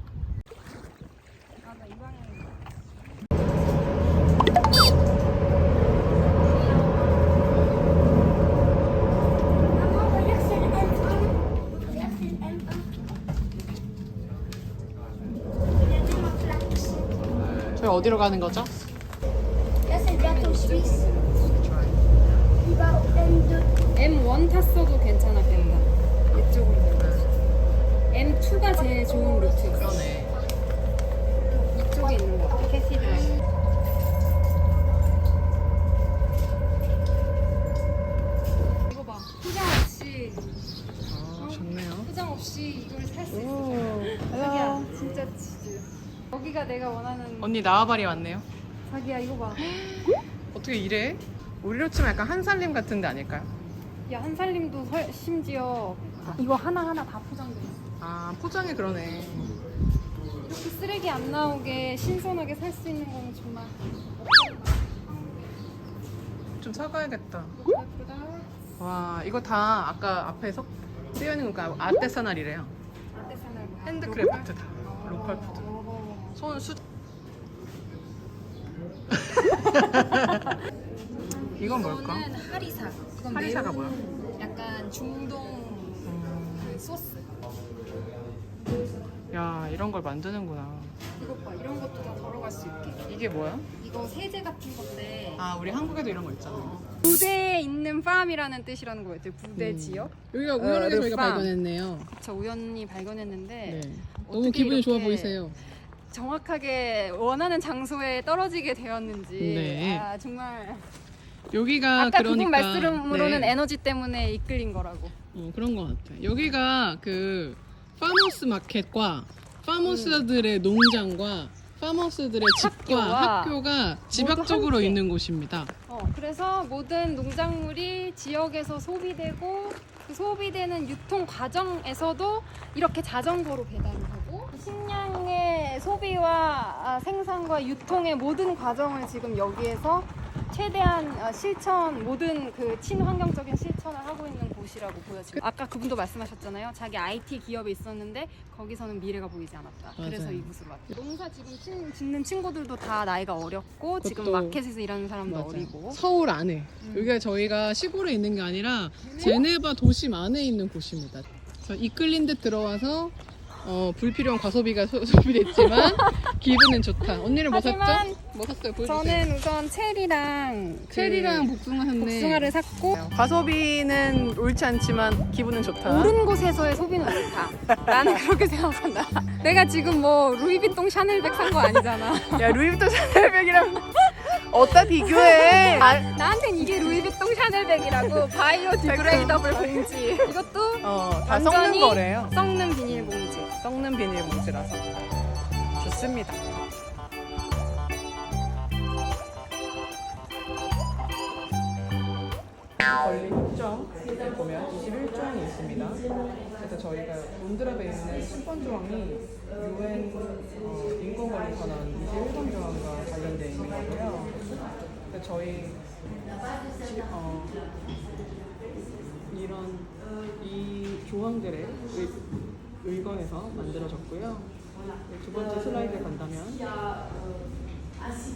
아나 이 방향에. Maman, regarde, c'est le M1. Regarde, c'est le M1. Il y a même un klaxon. 저희 어디로 가는 거죠? Au M2. M1 탔어도 괜찮았겠다. 이쪽으로 가야지. M2가 제일 좋은 루트. 그러네. 이쪽에 있는 거 같아. 캐시드라인. 이거 봐. 포장 없이 아, 좋네요. 포장 없이 이걸 살 수 있어. 오, 자기야, 진짜 치즈. 여기가 내가 원하는. 언니 나와바리 왔네요. 자기야, 이거 봐. 어떻게 이래? 우리로 치면 약간 한살림 같은 데 아닐까요? 야, 한살림도 설- 심지어 이거 하나하나 다 포장돼 있어. 아, 포장이 그러네. 이렇게 쓰레기 안 나오게 신선하게 살 수 있는 건 정말 좀 사가야겠다. 예쁘다. 와, 이거 다 아까 앞에 석 쓰여 있는 거니까 아테사날이래요. 아테사날 뭐야? 핸드크래프트 다. 로컬 푸드. 어. 손 수. 이건 뭘까? 이거는 하리사. 이건 하리사가 매운 약간 중동 음, 그 소스. 야, 이런 걸 만드는구나. 이것 봐, 이런 것도 다 덜어갈 수 있게. 이게 뭐야? 이거 세제 같은 건데. 아, 우리 한국에도 이런 거 있잖아. 부대에 있는 팜이라는 뜻이라는 거였죠. 부대 음. 지역. 여기가 우연하게 저희가 발견했네요. 저 우연히 발견했는데 너무 어떻게 기분이 좋아 이렇게 보이세요. 정확하게 원하는 장소에 떨어지게 되었는지 네. 아, 정말 여기가 아까 그러니까 그분 말씀으로는 네. 에너지 때문에 이끌린 거라고. 어, 그런 것 같아. 여기가 그 파머스 마켓과 파머스들의 농장과 파머스들의 집과 학교와 학교가 집약적으로 함께. 있는 곳입니다. 어, 그래서 모든 농작물이 지역에서 소비되고 그 소비되는 유통 과정에서도 이렇게 자전거로 배달을 하고 식량의 소비와 아, 생산과 유통의 모든 과정을 지금 여기에서 최대한 아, 실천 모든 그 친환경적인 실천을 하고 있는 곳이라고 보여지고 아까 그분도 말씀하셨잖아요 자기 IT 기업에 있었는데 거기서는 미래가 보이지 않았다 그래서 맞아요. 이곳으로 왔다 농사 지금 친- 짓는 친구들도 다 나이가 어렸고 지금 그것도- 마켓에서 일하는 사람도 맞아. 어리고 서울 안에 음. 여기가 저희가 시골에 있는 게 아니라 제네바 도심 안에 있는 곳입니다. 저 이끌린 듯 들어와서 어, 불필요한 과소비가 소, 소비됐지만 기분은 좋다. 언니는 뭐 하지만 샀죠? 뭐 샀어요? 보여주세요. 저는 우선 체리랑 그 체리랑 복숭아 샀네. 복숭아를 샀고 과소비는 옳지 않지만 기분은 좋다. 옳은 곳에서의 소비는 옳다. 나는 그렇게 생각한다. 내가 지금 뭐 루이비통 샤넬백 산 거 아니잖아. 야 루이비통 샤넬백이랑 어디다 비교해? 아, 나한텐 이게 루이비통 샤넬백이라고 바이오 디그레이더블 봉지. 이것도 어, 다 완전히 섞는 거래요. 썩는 비닐 봉지. 썩는 비닐봉지라서 좋습니다. 권리 협정에 보면 21조항이 있습니다. 그래서 저희가 몬드랍에 있는 10번 조항이 어, 인권권리 선언 21번 조항과